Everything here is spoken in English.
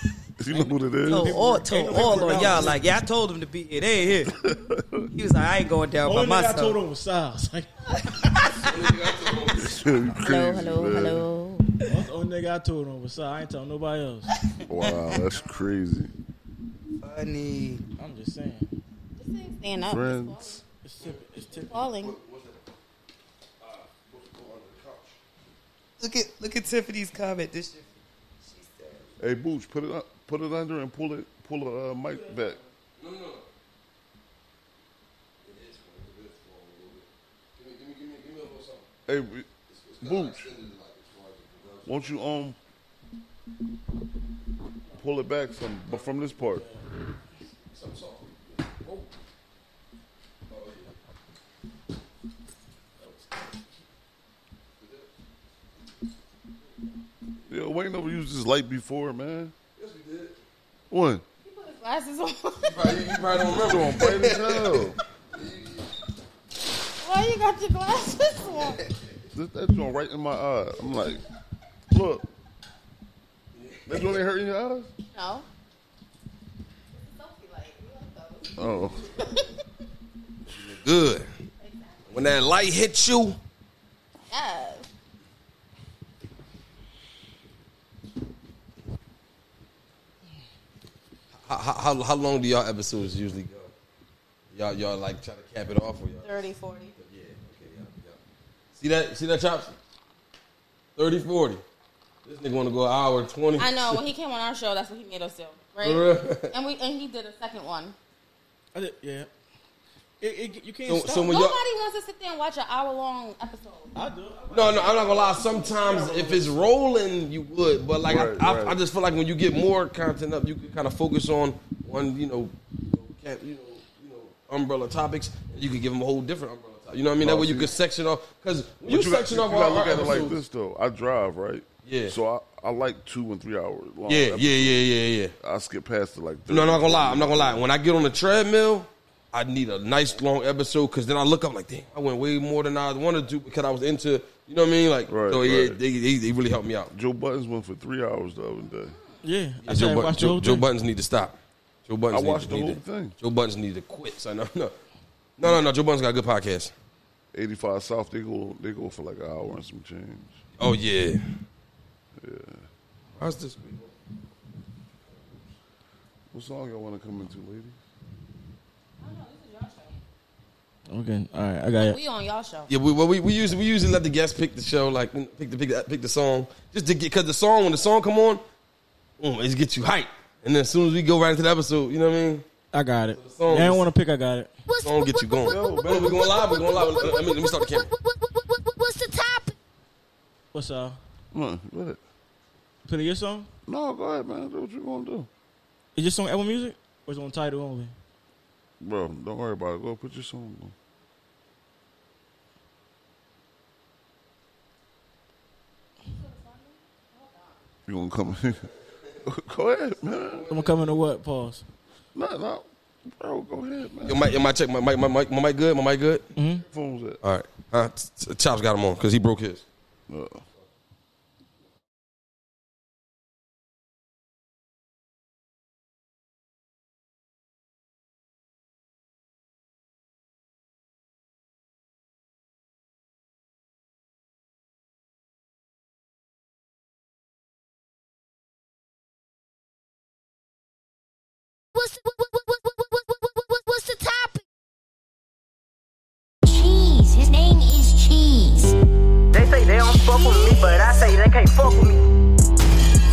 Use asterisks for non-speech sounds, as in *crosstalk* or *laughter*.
You know what it is. *laughs* Told all, told all on y'all. Like, yeah, I told him to be. It ain't here. He was like, I ain't going down by Only thing I myself. told him was Styles. *laughs* Like, You crazy, Hello, hello, man. hello. that's the only nigga I told him was Styles. I ain't telling nobody else. Wow, that's crazy. Funny. I'm just saying. Stand up. Friends. It's typical. It's typical. Falling. Look at look at Tiffany's comment. This shit. Hey, Booch, put it up, put it under and pull it, pull the uh, mic back. Hey, we- Booch, won't you um pull it back from but from this part? Yo, Wayne never used this light before, man. When? Glasses on. *laughs* Probably, you probably don't remember him. Why the hell? Why you got your glasses on? That, that joint right in my eye. I'm like, look. That joint ain't hurting your eyes? No. Oh. Good. When that light hits you, Yeah. how, how, how- how long do y'all episodes usually go? Y'all y'all like try to cap it off or y'all? 30, 40. Yeah, okay, yeah, yeah. See that? See that chops? 30, 40. This nigga want to go an hour 20. I know. When he came on our show, that's what he made us do, right? know. And we and he did a second one. I did, yeah. It, it, you can't So- stop. so when- Nobody y'all- wants to sit there and watch an hour long episode. I do. no, no, I'm not gonna lie. Sometimes if it's rolling, you would, but like Right, I, right. I, I just feel like when you get more content up, you can kind of focus on one, you know, cap- you know, you know, umbrella topics. And you can give them a whole different umbrella. topic. You know what I mean? That Oh, way you see. could section off because But you, got- section off you all gotta our look at it like episodes. this though. I drive, right? Yeah. So I, I like two and three hours long. Yeah, yeah, yeah, yeah, yeah. I skip past it like No, I'm not gonna lie. I'm not gonna lie. When I get on the treadmill, I need a nice long episode because then I look up like, damn, I went way more than I wanted to because I was into, you know what I mean? Like, Right, so yeah, right. they, they, they really helped me out. Joe Buttons went for three hours the other day. Yeah, I Joe, said Bud- watch the Joe- whole Joe thing. Buttons need to stop. Joe Buttons I need watched to, the need whole to- thing. Joe Buttons need to quit. So *laughs* no, no, no, no, no. Joe Buttons got a good podcast. 85 South, they go they go for like an hour and some change. Oh yeah. Yeah. How's this? What song y'all want to come into, ladies? Okay, all right, I got it. We on y'all show. Yeah, we, well, we we usually we usually let the guests pick the show, like you know, pick the pick the, pick the song, just to get because the song when the song come on, mm, it gets you hyped, and then as soon as we go right into the episode, you know what I mean? I got it. They songs. don't want to pick. I got it. What's, Don't get you going. Yo, Oh, But we going live, we going live. Let, let me, let me start the camera. what- what- what- what- what's the topic? What's up? Come on, go ahead. Play your song. No, go ahead, man. Do what you gonna do. Is your song Apple Music or is it on title only? Bro, don't worry about it. Go put your song on. You gonna come in? *laughs* go ahead, man. I'm coming to what? Pause. No, no. Bro, go ahead, man. Yo, mic, yo, mic check. My mic, my mic, my mic good. My mic good. phone's at? All right. Uh, t- t- Chops got him on because he broke his. Uh, What's what- what- what- what- what- what- what- what- what- what's the topic? Cheese. His name is Cheese. They say they don't fuck with me, but I say they can't fuck with me.